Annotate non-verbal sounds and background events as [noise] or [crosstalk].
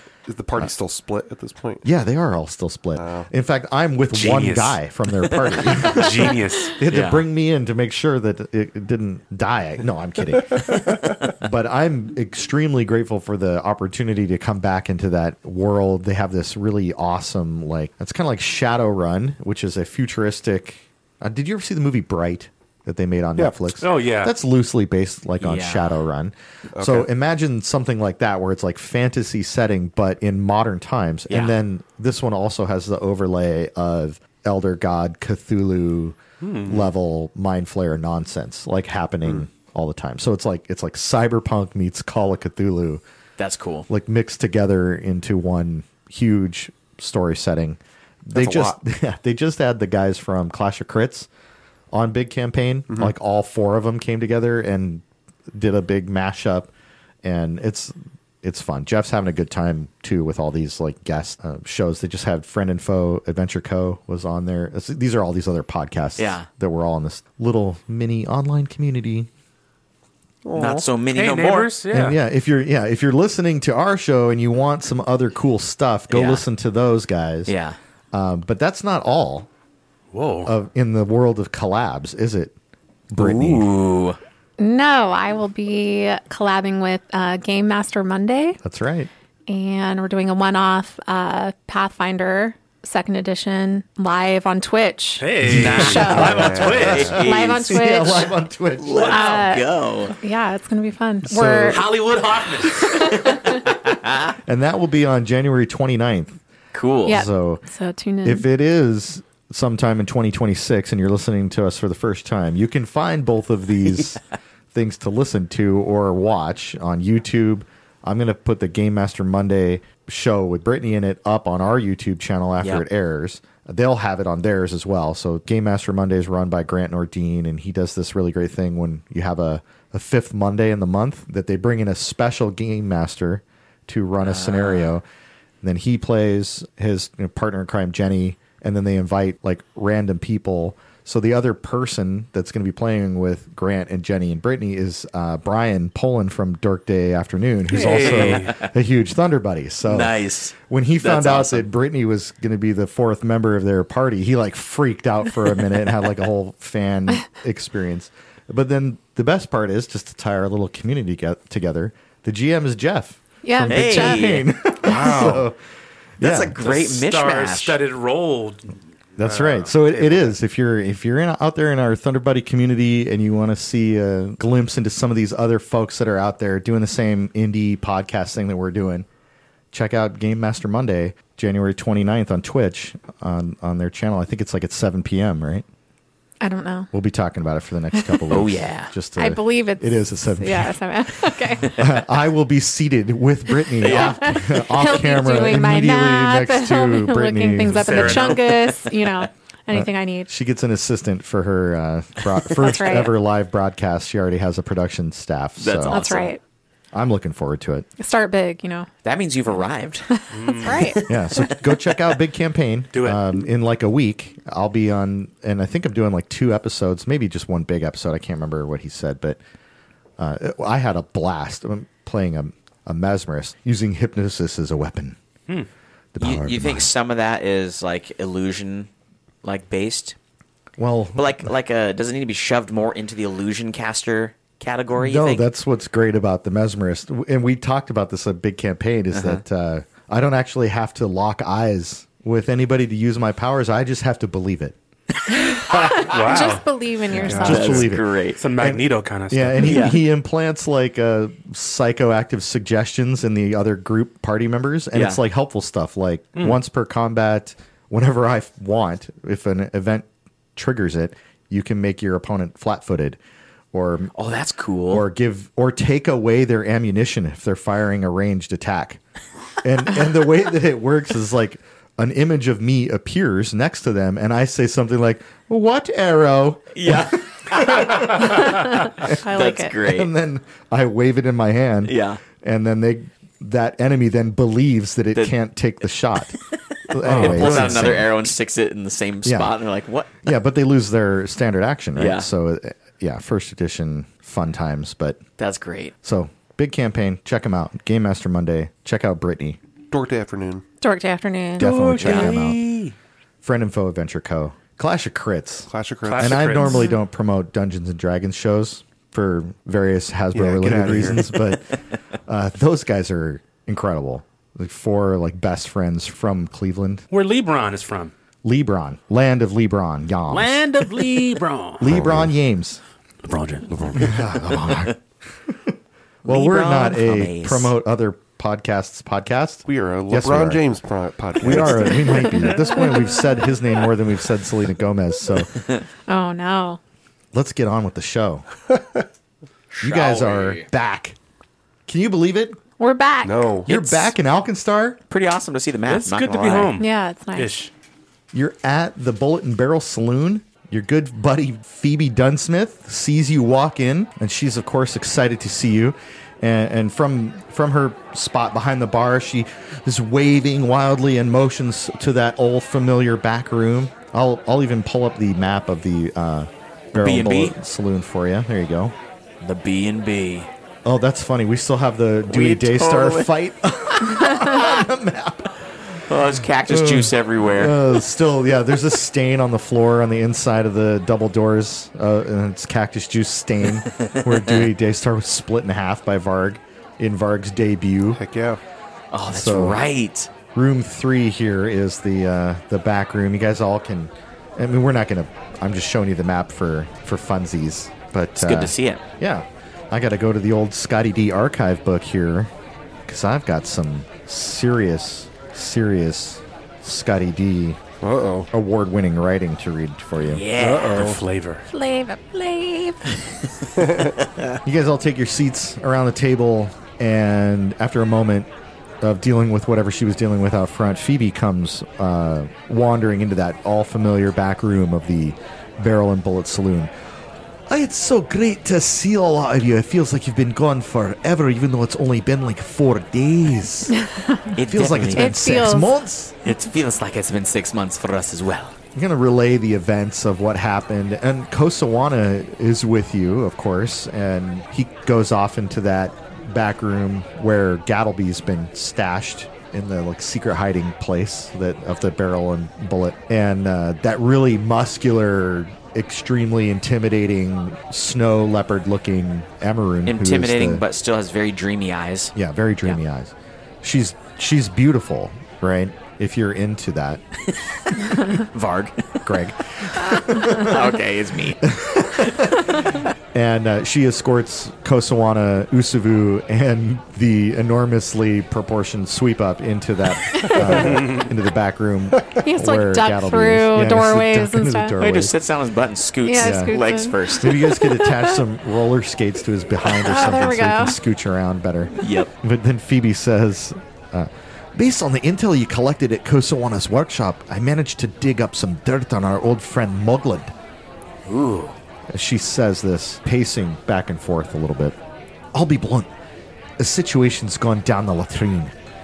Is the party still split at this point? Yeah, they are all still split. In fact, I'm with one Genius. guy from their party. [laughs] Genius. They had Yeah. to bring me in to make sure that it it didn't die. No, I'm [laughs] kidding. but I'm extremely grateful for the opportunity to come back into that world. They have this really awesome, like, it's kind of like Shadowrun, which is a futuristic. Uh, did you ever see the movie Bright that they made on Yeah. Netflix? Oh, yeah. That's loosely based, like, on Yeah. Shadowrun. So imagine something like that where it's like fantasy setting, but in modern times. Yeah. And then this one also has the overlay of elder god cthulhu level mind flayer nonsense like happening all the time so it's like it's like cyberpunk meets call of cthulhu That's cool. like mixed together into one huge story setting they That's a just [laughs] they just had the guys from clash of crits on big campaign like all four of them came together and did a big mashup and it's it's fun jeff's having a good time too with all these like guest uh, shows they just had friend and foe adventure co was on there It's- these are all these other podcasts Yeah. that were all in this little mini online community Not so many Hey, no neighbors. yeah. Yeah. yeah, if you're yeah, if you're listening to our show and you want some other cool stuff, go Yeah. listen to those guys. more. Yeah. Um, but that's not all Whoa. of in the world of collabs, is it? Brittany. Ooh. No, I will be collabing with uh, Game Master Monday, That's right. and we're doing a one-off uh, Pathfinder Second Edition live on Twitch. hey. Nice. Live on Twitch. Live on [laughs] Yeah, live on Twitch. Twitch. Yeah, Let's go. it's gonna be fun. we're Hollywood Hoffman. And that will be on January 29th. Cool. yeah. So so tune in. if it is sometime in 2026 and you're listening to us for the first time, you can find both of these things to listen to or watch on YouTube. I'm going to put the Game Master Monday show with Brittany in it up on our YouTube channel after Yep. it airs. They'll have it on theirs as well. So Game Master Monday is run by Grant Nordine, and he does this really great thing when you have a, a fifth Monday in the month that they bring in a special Game Master to run a scenario. Ah. And then he plays his you know, partner in crime, Jenny, and then they invite like random people. So the other person that's going to be playing with Grant and Jenny and Brittany is uh, Brian Poland from Dark Day Afternoon, who's Hey. also a huge Thunder buddy. So Nice. when he found That's out awesome. that Brittany was going to be the fourth member of their party, he like freaked out for a minute and had like a whole [laughs] fan experience. But then the best part is just to tie our little community get- together. The GM is Jeff. yeah, from Big Jeff. Hey. Champagne. [laughs] Wow. That's Yeah. a great mishmash. Star-studded role. That's right. So it, it is. If you're if you're in, out there in our Thunder Buddy community and you want to see a glimpse into some of these other folks that are out there doing the same indie podcast thing that we're doing, check out Game Master Monday, January 29th on Twitch on on their channel. I think it's like at 7 p.m. Right? I don't know. We'll be talking about it for the next couple. Oh, weeks. yeah. Just to, I believe it's it is at 7 p.m. Yeah, seven. [laughs] okay. [laughs] I will be seated with [laughs] Brittany off, [laughs] off He'll camera be doing my immediately math. [laughs] next He'll to be Brittany. looking things up in the Fair enough. chungus. You know, anything [laughs] I need. She gets an assistant for her uh, [laughs] bro- first right. ever live broadcast. She already has a production staff. That's so awesome. That's right. I'm looking forward to it. Start big. You know. That means you've [laughs] arrived. That's right. Yeah. So go check out Big [laughs] Campaign. Do it. Um, in like a week, I'll be on, and I think I'm doing like two episodes, maybe just one big episode. I can't remember what he said, but uh, I had a blast I'm playing a, a mesmerist using hypnosis as a weapon. The power Hmm. you, of you the think mind. some of that is like illusion, like based, Well, but like like uh does it need to be shoved more into the illusion caster category? you No, think? that's what's great about the mesmerist, and we talked about this at big campaign. Is Uh-huh. that uh, I don't actually have to lock eyes with anybody to use my powers. I just have to believe it. Wow. [laughs] Just believe in yourself. Just believe it. great. it's a Magneto kind of stuff. Yeah, and he, Yeah. he implants like uh, psychoactive suggestions in the other group party members, and Yeah. Hmm. it's like helpful stuff, like once per combat, whenever I f- want, if an event triggers it, you can make your opponent flat-footed, or Oh, that's cool. or give or take away their ammunition if they're firing a ranged attack. And and the way that it works is like an image of me appears next to them and I say something like, "What arrow?" yeah, I [laughs] like that's it. great. And then I wave it in my hand. Yeah. And then they that enemy then believes that it That- can't take the shot. [laughs] It anyway, pulls it's out another insane. arrow and sticks it in the same Yeah. spot, and they're like, "What? Yeah, but they lose their standard action, right? Yeah. So uh, yeah, first edition fun times, but That's great." So big campaign. Check them out. Game Master Monday. Check out Brittany. Dork Day Afternoon. Dork Day Afternoon. Definitely check them out. Friend and Foe Adventure Co. Clash of Crits. Clash of Crits. Clash and of I Crits. normally don't promote Dungeons and Dragons shows for various Hasbro Yeah, get related outta here. [laughs] reasons, but uh, those guys are incredible. Like four like best friends from Cleveland, Where Lebron is from. Lebron, land of Lebron, Yams, Land of [laughs] Lebron. Lebron Yames. LeBron James. [laughs] Well, we're not a Lebron James. promote other podcasts podcast. We are a LeBron Yes, we are. James pro- podcast. We are. We might be. At this point, we've said his name more than we've said Selena Gomez. So Oh no. let's get on with the show. you guys are back. Can you believe it? We're back. No. You're It's- back in Alkenstar. Pretty awesome to see the map. It's not good to gonna be lie. home. Yeah, it's nice. Ish. You're at the Bullet and Barrel Saloon. Your good buddy Phoebe Dunsmith sees you walk in, and she's of course excited to see you. And, and from from her spot behind the bar, she is waving wildly and motions to that old familiar back room. I'll I'll even pull up the map of the uh, Barrel and B&B? Bullet Saloon for you. There you go. The B and B. Oh, that's funny. We still have the Dewey We Daystar totally- fight. Oh, there's cactus juice everywhere. Uh, still, yeah, there's a stain on the floor on the inside of the double doors, uh, and it's cactus juice stain where Dewey Daystar was split in half by Varg in Varg's debut. Heck yeah. oh, that's so- right. Room three here is the uh, the back room. You guys all can. I mean, we're not gonna. I'm just showing you the map for for funsies. But uh, It's good to see it. Yeah, I got to go to the old Scotty D archive book here because I've got some serious, serious Scotty D Uh oh. award-winning writing to read for you. Yeah. The flavor. Flavor, flavor. You guys all take your seats around the table, and after a moment of dealing with whatever she was dealing with out front, Phoebe comes uh, wandering into that all familiar back room of the Barrel and Bullet Saloon. It's so great to see a lot of you. It feels like you've been gone forever, even though it's only been like four days. It It feels like it's definitely- been It six feels- months. It feels like it's been six months for us as well. I'm going to relay the events of what happened. And Kosawana is with you, of course. And he goes off into that back room where Gattleby's been stashed in the like secret hiding place that of the barrel and bullet. And uh, that really muscular, extremely intimidating, snow leopard looking Amaroon. who is Intimidating, the- but still has very dreamy eyes. yeah, very dreamy eyes. She's she's beautiful, right? If you're into that, [laughs] Varg. [laughs] Greg. okay, it's me. and uh, she escorts Kosawana, Usuvu, and the enormously proportioned sweep up into that uh, into the back [laughs] room. He has to like where duck Gattleby is. through Yeah, he has to duck doorways into and the stuff. doorway. He just sits down on his butt and scoots Yeah, his scoots legs in. first. Maybe you guys could attach some roller skates to his behind [laughs] or something so we he can go. scooch around better. Yep. But then Phoebe says, uh, Based on the intel you collected at Kosawana's workshop, I managed to dig up some dirt on our old friend Mogland. Ooh. As she says this, pacing back and forth a little bit. I'll be blunt. The situation's gone down the latrine.